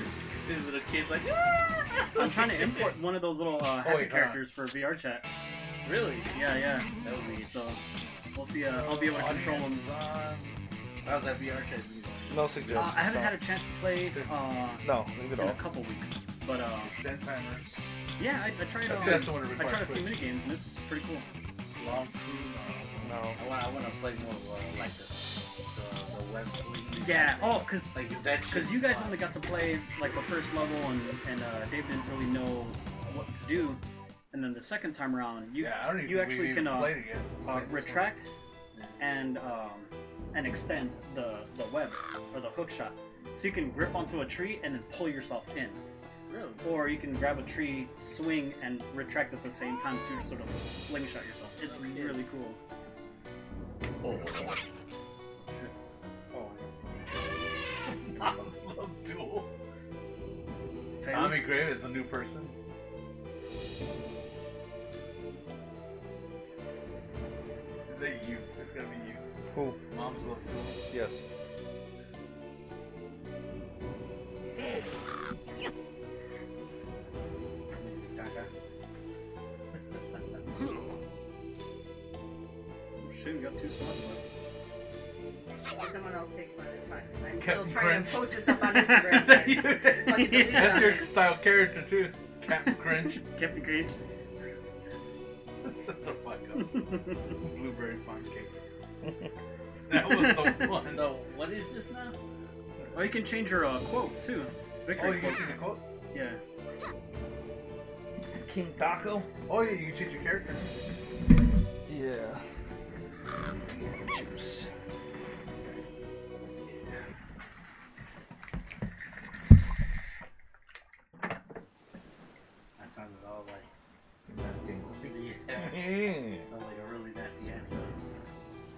The little kid's like, ah! I'm trying to import one of those little uh, happy wait, hold on. characters for VR chat. Really? Yeah, yeah. That would be So we'll see. Uh, I'll be able to control them. Audience is on. How's that VR chat? be No Uh, suggestions. I haven't no. had a chance to play uh, No, leave it in a all. couple weeks, but uh, Extend timers. yeah, I, I tried. That's, Uh, that's the one I tried a few quick. mini games and it's pretty cool. Like? Long crew? No. I want, I want to play more uh, like this, the, the web sleep. Yeah. Oh, cause Like, is that because you guys fun? only got to play like the first level and and uh, Dave didn't really know what to do, and then the second time around you Yeah, I don't even you actually can uh, played it yet. uh, Played one. retract and um, and extend the the web or the hook shot, so you can grip onto a tree and then pull yourself in. Really? Or you can grab a tree, swing, and retract at the same time, so you're sort of slingshot yourself. It's Okay. really cool. Oh. Mom's Love Duel. Fan- Tommy Grave is a new person. Is that you? It's gonna be you. Who? Mom's Love Duel. Yes. Shit, we got two spots left. If someone else takes mine, it's fine. I'm Captain still trying Crunch. to post this up on Instagram. Is that guys. Fucking delete That's that. your style character too. Captain Crunch. Captain Cage. Shut the fuck up. Blueberry pancake. That was the one. So, what is this now? oh, you can change your uh, quote too. Oh, Victory you quote. can change the quote? Yeah. King Taco? Oh yeah, you can change your character. Yeah. Juice. That sounded all like nasty. Yeah. Yeah. Sounds like a really nasty animal.